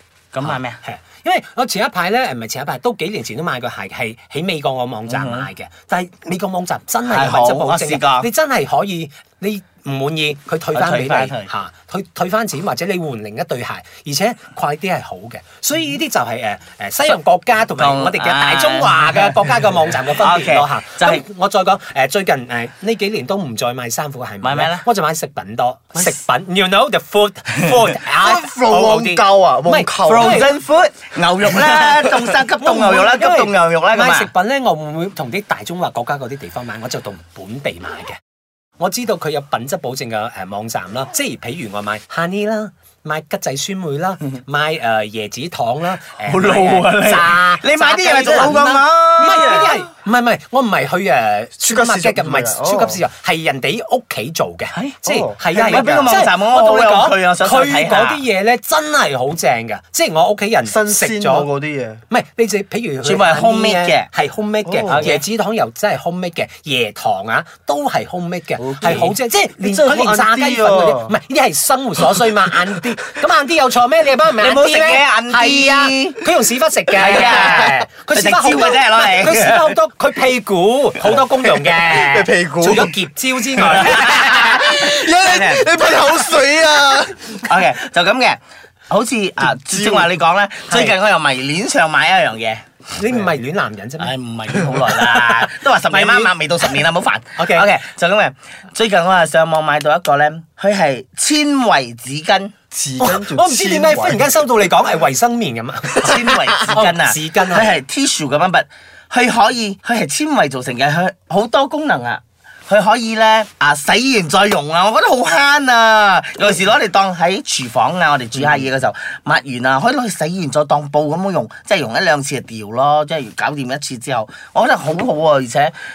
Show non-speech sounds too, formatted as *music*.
咁買咩啊？係啊，因為我前一排咧，誒唔係前一排，都幾年前都買過鞋，係喺美國個網站買嘅。但係美國網站真係有嗯係好質保我證試過嘅，你真係可以，你唔滿意佢退翻佢退俾返你佢嚇，退退翻錢或者你換另一對鞋，而且快啲係好嘅。所以呢啲就係誒誒西洋國家同埋我哋嘅大中華 *laughs* 嘅國家嘅網站嘅分別嗯 OK，咯嚇。就係咁我再講誒最近誒呢幾年都唔再買衫褲鞋襪買咩咧我就買食品多，食品 you know the food *laughs* food 啊網購啊唔係網購 Frozen food 牛肉 *laughs* 啦，凍生急凍牛肉啦，急凍牛肉啦咁買啊食。品咧，我唔會同啲大中華國家嗰啲地方買，我就同本地買嘅。我知道佢有品質保證嘅誒網站啦，即係譬如我買 honey 啦。買吉仔酸梅啦，買誒椰子 *laughs* 糖啦，誒嗯好老啊買你誒炸你買啲嘢炸雞就老㗎蛋啦嘛唔係呢啲係唔係唔係，我唔係去誒超級市場 supermarket 嘅，唔係哦超級市場，係人哋屋企做嘅係，即係哦係啊係咪係啊邊個網即係站我我同你我有佢啊想上講，去睇佢下嗰啲嘢咧真係好正嘅，即係我屋企人新食鮮咗咗。嗰啲嘢。唔係，你就譬如佢全部係啲 homemade 咧嘅係 homemade 哦嘅，椰子糖又真係 homemade 嘅，椰糖啊都係 homemade 嘅， OK 係好正，即係連真係佢好連炸雞粉嗰啲，啊硬啲喎唔係呢啲係生活所需嘛，硬 *laughs* 啲。咁硬啲有錯咩？你又幫佢買你硬冇啲咩？食嘢硬啲係啊，佢用屎忽食嘅，係 *laughs* 啊佢屎忽好佢食蕉多嘅啫攞嚟佢屎忽好多，佢屁股好多功用 *laughs* 嘅，咩屁股除咗結蕉之外， *laughs* 你你噴口水啊！ OK，就咁嘅。好似啊，正話你講咧，最近我又迷戀上買一樣嘢，你唔係戀男人啫唉，咩？唔迷戀好耐啦，都話十年啱啱未到十年啦，唔好煩。 OK OK，就咁嘅。最近我係上網買到一個咧，佢係纖維紙巾，匙我羹做我唔知點解忽然間收到你講係衛生棉咁啊！纖維紙巾啊，哦紙巾佢啊哦係 tissue 咁樣筆，佢可以，佢係纖維做成嘅，佢好多功能啊。佢可以咧啊，洗完再用啊，我覺得好慳啊！有時攞嚟當喺廚房啊，我哋煮下嘢嘅時候嗯抹完啊，可以攞去洗完再當布咁樣用，即係用一兩次就掉咯，即係搞掂一次之後，我覺得好好啊，而且。